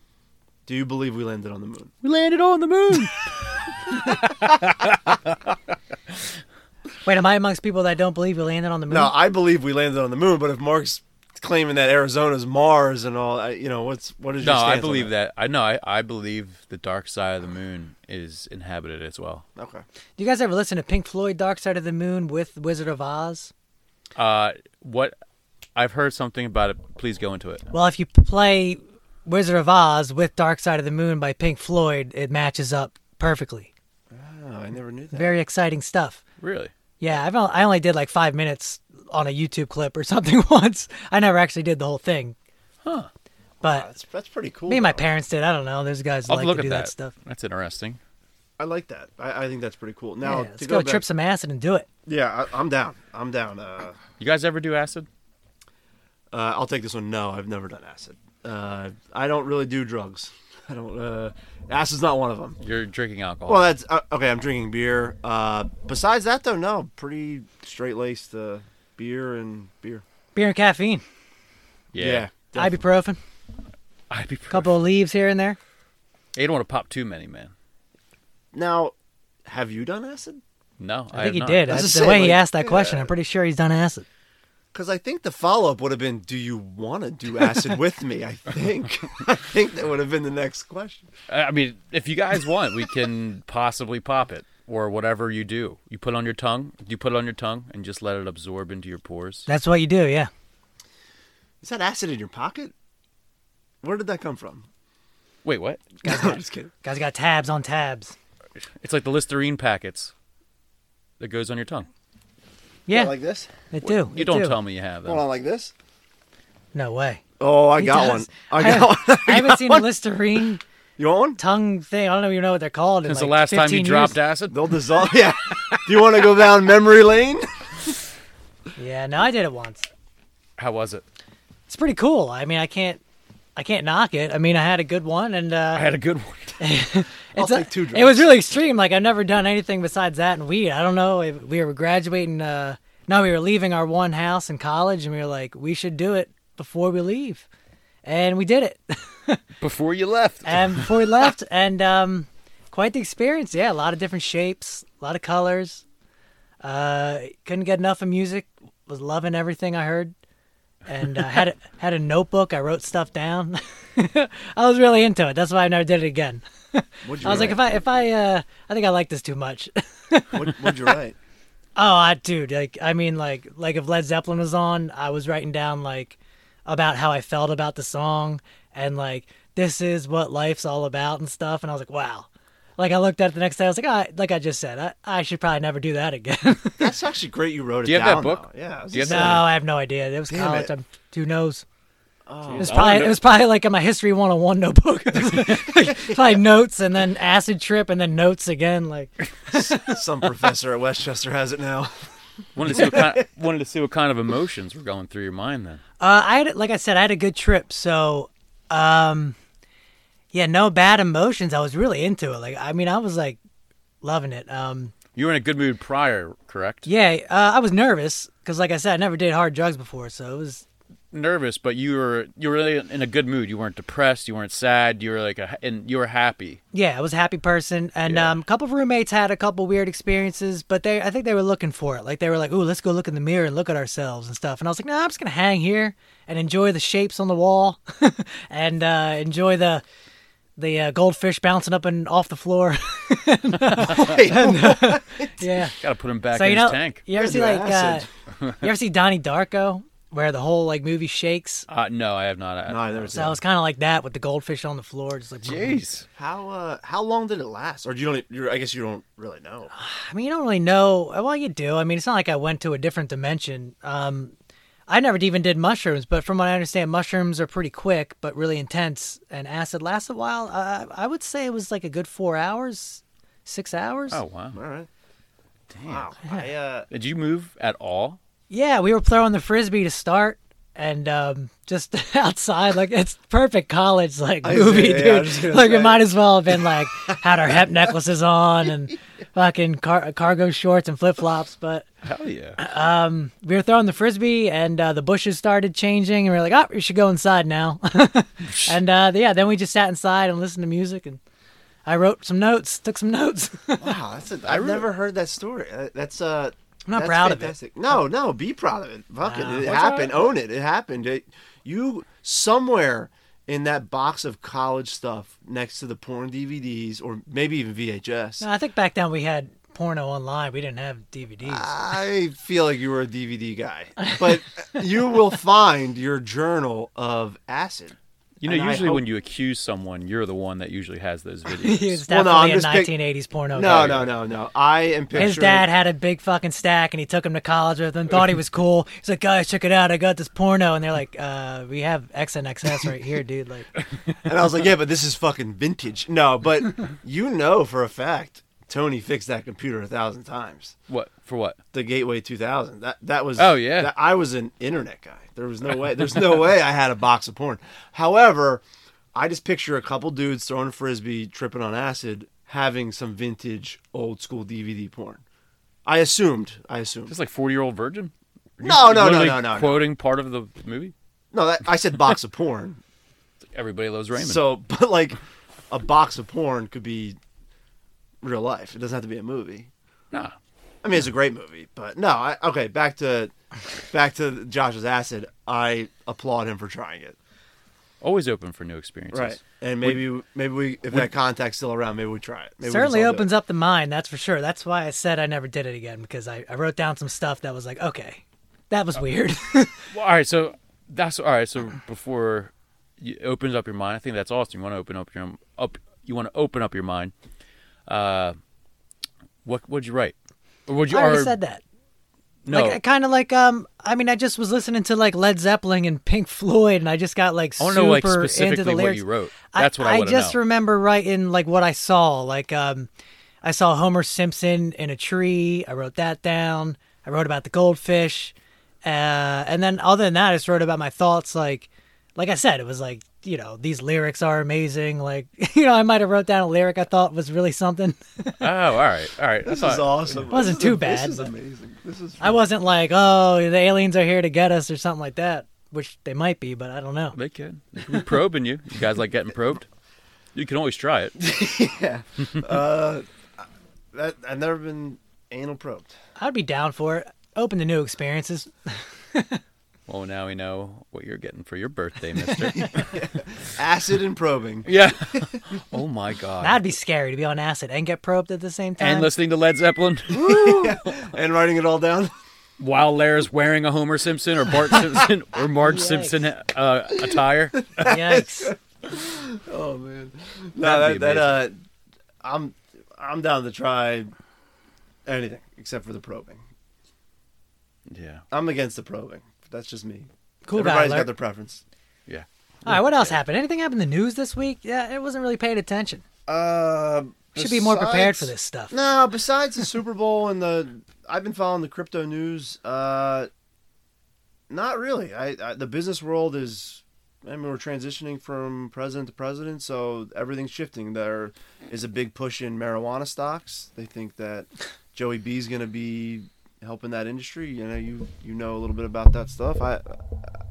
Do you believe we landed on the moon? we landed on the moon. Wait, am I amongst people that don't believe we landed on the moon? No, I believe we landed on the moon, but if Mark's claiming that Arizona's Mars and all, I- you know, what's, what is your No, I stance on believe that. I know. I, I believe the dark side of the moon is inhabited as well. that? Okay. Do you guys ever listen to Pink Floyd Dark Side of the Moon with Wizard of Oz? Uh, what I've heard something about it. Please go into it. Well, if you play Wizard of Oz with Dark Side of the Moon by Pink Floyd, it matches up perfectly. Oh, I never knew that. Very exciting stuff. Really? Yeah, I've, on- I only did like five minutes on a YouTube clip or something once. I never actually did the whole thing. Huh. But That's that's pretty cool. me and my though. parents did. I don't know. There's guys I'll like look to at do that. that, stuff. That's interesting. I like that. I, I think that's pretty cool. Now yeah, let's to go, go, back, trip some acid and do it. Yeah, I, I'm down. I'm down. Uh, You guys ever do acid? Uh, I'll take this one. No, I've never done acid. Uh, I don't really do drugs. I don't. Uh, acid's not one of them. You're drinking alcohol. Well, that's uh, okay. I'm drinking beer. Uh, besides that, though, no, pretty straight laced uh, beer and beer. Beer and caffeine, yeah. definitely. ibuprofen, I'd be a couple of leaves here and there. You don't want to pop too many, man. now, have you done acid? No, I think have he not. did. I was That's the just saying, way he like, asked that question. yeah. I'm pretty sure he's done acid. Because I think the follow up would have been, "Do you want to do acid with me?" I think. I think that would have been the next question. I I mean, if you guys want, we can possibly pop it or whatever you do. You put it on your tongue. You put it on your tongue and just let it absorb into your pores. That's what you do, yeah. Is that acid in your pocket? Where did that come from? Wait, what? No, I'm just kidding. Guys got tabs on tabs. It's like the Listerine packets that goes on your tongue. Yeah, like this. it do. You it don't do. tell me you have Hold them. on, like this. No way. Oh, I He got does. one. I got one. I haven't seen a Listerine You want one? tongue thing. I don't even know what they're called. in, Since like, the last time you 15 dropped years. acid? They'll dissolve. Yeah. Do you want to go down memory lane? Yeah, no, I did it once. How was it? It's pretty cool. I mean, I can't, I can't knock it. I mean, I had a good one, and uh, I had a good one. I'll It's a- take two It was drugs. really extreme. Like I've never done anything besides that and weed. I don't know. If we were graduating. Uh, no, we were leaving our one house in college, and we were like, we should do it before we leave, and we did it. Before you left. and Um, before we left, and um, quite the experience. Yeah, a lot of different shapes, a lot of colors. Uh, couldn't get enough of music. Was loving everything I heard, and uh, had a, had a notebook. I wrote stuff down. I was really into it. That's why I never did it again. What'd you I was like, if I if I uh, I think I like this too much. oh, what, what'd you write? I dude, like I mean, like like if Led Zeppelin was on, I was writing down like about how I felt about the song and like this is what life's all about and stuff. And I was like, wow. Like I looked at it the next day, I was like, I like I just said, I, I should probably never do that again. no, That's actually great. You wrote it Do you have that down, book? though. Yeah. I was Do you just- have that? I have no idea. It was Damn college. it. Oh. I'm who knows. It was I probably wonder- it was probably like in my history 101 notebook. probably notes and then acid trip and then notes again. Like Some professor at Westchester has it now. wanted, to see what kind wanted to see what kind of emotions were going through your mind then. Uh, I had, like I said, I had a good trip. So, um, yeah, no bad emotions. I was really into it. Like, I mean, I was like loving it. Um, You were in a good mood prior, correct? yeah, uh, I was nervous because, like I said, I never did hard drugs before, so it was nervous, but you were you were really in a good mood. You weren't depressed. You weren't sad. You were like a, and you were happy. yeah, I was a happy person. And Yeah. um, a couple of roommates had a couple weird experiences, but they, I think they were looking for it. Like they were like, "Ooh, let's go look in the mirror and look at ourselves and stuff." And I was like, "No, nah, I'm just gonna hang here and enjoy the shapes on the wall, and uh, enjoy the." The uh, goldfish bouncing up and off the floor. yeah. Got to put him back so in you his know, tank. you ever see Your like uh, acid. you ever see Donnie Darko, where the whole like movie shakes. Uh, no, I have not. I, no, there's So it was kind of like that with the goldfish on the floor, just like. Jeez, How uh, how long did it last? Or do you don't? e, You're, I guess you don't really know. I mean, you don't really know. Well, you do. I mean, it's not like I went to a different dimension. Um, I never even did mushrooms, but from what I understand, mushrooms are pretty quick but really intense, and acid lasts a while. Uh, I would say it was like a good four hours, six hours. oh wow. All right. Damn. Wow. I, uh, Did you move at all? Yeah, we were throwing the frisbee to start, and um, just outside, like it's perfect college like I movie, see, yeah, I dude. was just gonna like we say. might as well have been like had our hemp necklaces on and fucking car- cargo shorts and flip flops. But Hell yeah. we were throwing the frisbee, and uh, the bushes started changing, and we were like, "Oh, we should go inside now." and uh, yeah, then we just sat inside and listened to music, and I wrote some notes, took some notes. wow. That's a, I've really- never heard that story. Uh, That's uh. I'm not that's proud of it. fantastic. of it. No, no, be proud of it. Fuck Nah. it. It What's happened. that? Own it. It happened. It- you somewhere in that box of college stuff next to the porn DVDs or maybe even VHS. no, I think back then we had porno online. We didn't have DVDs. Uh, I feel like you were a DVD guy, but you will find your journal of acid. You know, And I usually hope- when you accuse someone, you're the one that usually has those He videos. was Well, no, definitely I'm a just pick- 1980s porno. No, guy. no, no, no. I am picturing His dad had a big fucking stack, and he took him to college with him. Thought he was cool. He's like, guys, check it out. I got this porno, and they're like, uh, we have X and XS right here, dude. Like, And I was like, yeah, but this is fucking vintage. No, but you know for a fact Tony fixed that computer a thousand times. what for what? The Gateway 2000. That that was. Oh, yeah. that- I was an internet guy. There was no way. There's no way I had a box of porn. However, I just picture a couple dudes throwing a frisbee, tripping on acid, having some vintage old school DVD porn. I assumed. I assumed. Just like forty year old virgin? Are you No, no, no, literally no, no, no. Quoting part of the movie. No, that, I said box of porn. Everybody loves Raymond. So, but like a box of porn could be real life. It doesn't have to be a movie. nah, I mean, it's a great movie, but no. I, okay, back to back to Josh's acid. I applaud him for trying it. always open for new experiences. And maybe maybe we if that contact's still around, maybe we try it. Maybe we certainly just all do opens it. up the mind. That's for sure. That's why I said I never did it again because I, I wrote down some stuff that was like, okay, that Uh, was weird. Well, all right. So that's all right. So before you it opens up your mind, I think that's awesome. You want to open up your up. You want to open up your mind. Uh, what would you write? Or would you? I already or- said that. No. Like kind of like um, I mean, I just was listening to like Led Zeppelin and Pink Floyd, and I just got like I super want to know like into specifically the what lyrics. you wrote. I- That's what I, I want to just know. remember writing like what I saw. Like um, I saw Homer Simpson in a tree. I wrote that down. I wrote about the goldfish, uh, and then other than that, I just wrote about my thoughts. Like, like I said, it was like you know these lyrics are amazing. Like you know, I might have wrote down a lyric I thought was really something. oh, all right, all right. This I thought- is awesome. wasn't This is- too bad, This is but- amazing. This is. I wasn't like, oh, the aliens are here to get us or something like that, which they might be, but I don't know. They could. They could be probing you. You guys like getting probed? You can always try it. That, I've never been anal probed. I'd be down for it. Open to new experiences. Well, now we know what you're getting for your birthday, mister. Acid and probing. yeah. Oh, my God. That'd be scary to be on acid and get probed at the same time. and listening to Led Zeppelin and writing it all down. while Lara's wearing a Homer Simpson or Bart Simpson or Marge Simpson uh, attire. Yikes. Oh man, no, that, That'd be that uh, I'm I'm down to try anything except for the probing. Yeah. I'm against the probing. That's just me. Cool guy Everybody's alert. got their preference. Yeah. All right, what else happened? Anything happened in the news this week? Yeah, it wasn't really paying attention. Uh, Should be more prepared besides- for this stuff. No, besides the Super Bowl and the, I've been following the crypto news. Uh, not really. I, I the business world is. I mean, we're transitioning from president to president, so everything's shifting. There is a big push in marijuana stocks. They think that Joey B's going to be helping that industry. You know, you you know a little bit about that stuff. I